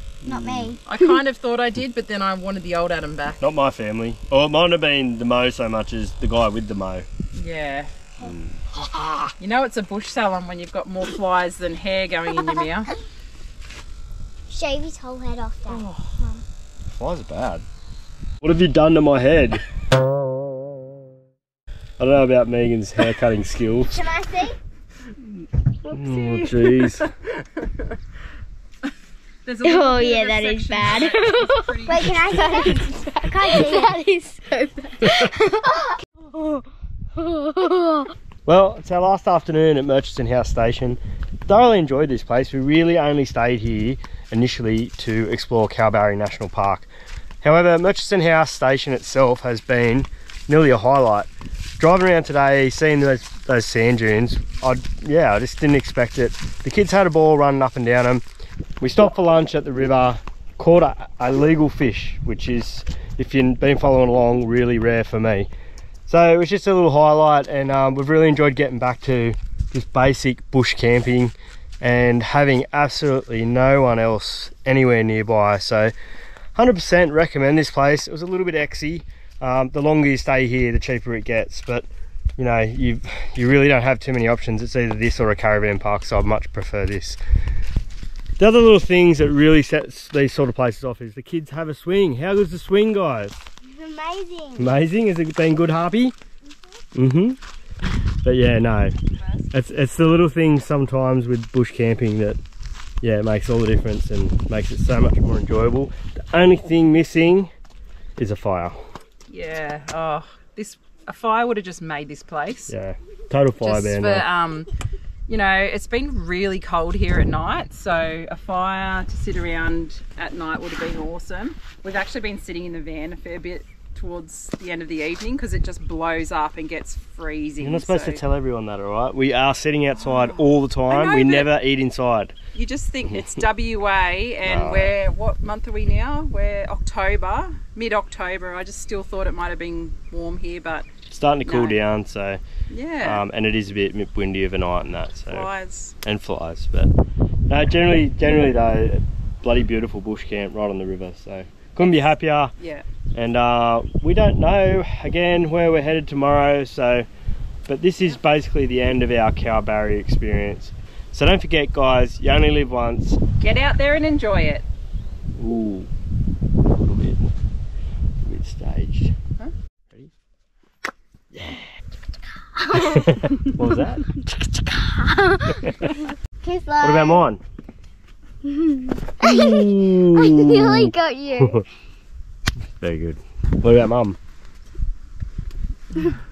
Not me. I kind of thought I did, but then I wanted the old Adam back. Not my family. Or it might have been the mo so much as the guy with the mo. Yeah. Hmm. You know it's a bush salon when you've got more flies than hair going in your mouth. Shave his whole head off, Dad. Oh. Flies are bad. What have you done to my head? I don't know about Megan's hair cutting skills. Can I see? Oh jeez. There's a little Oh, yeah, that is bad. that's Wait, can I see it? I can't see That is so bad. Well, it's our last afternoon at Murchison House Station. Thoroughly enjoyed this place. We really only stayed here initially to explore Kalbarri National Park. However, Murchison House Station itself has been nearly a highlight. Driving around today, seeing those, those sand dunes, I yeah, I just didn't expect it. The kids had a ball running up and down them. We stopped for lunch at the river, caught a, a legal fish, which is, if you've been following along, really rare for me. So it was just a little highlight, and um, we've really enjoyed getting back to just basic bush camping and having absolutely no one else anywhere nearby. So 100% recommend this place. It was a little bit exy. Um, the longer you stay here, the cheaper it gets. But you know, you you really don't have too many options. It's either this or a caravan park. So I'd much prefer this. The other little things that really sets these sort of places off is the kids have a swing. How good's the swing, guys? It's amazing. Amazing. Has it been good, Harpy? Mm-hmm. But yeah, no. It's it's the little things sometimes with bush camping that yeah, it makes all the difference and makes it so much more enjoyable. The only thing missing is a fire. Yeah. Oh, this a fire would have just made this place. Yeah. Total fire just ban. for um, you know, it's been really cold here at night, so a fire to sit around at night would have been awesome. We've actually been sitting in the van a fair bit towards the end of the evening because it just blows up and gets freezing. You're not supposed so to tell everyone that, alright? We are sitting outside all the time. know, we never eat inside. You just think it's WA and No. we're what month are we now? We're October, mid October. I just still thought it might have been warm here, but It's starting to cool No. down, so yeah, um, and it is a bit windy of a night and that. So flies. and flies. But no, generally, generally though, bloody beautiful bush camp right on the river. So couldn't be happier. Yeah, And uh, we don't know again where we're headed tomorrow. So, but this is basically the end of our Kalbarri experience. So don't forget, guys, you only live once. get out there and enjoy it. Ooh, a little bit, a bit staged. Huh? Ready? Yeah. what was that? Kiss What about mine? I nearly got you. Very good. What about mum?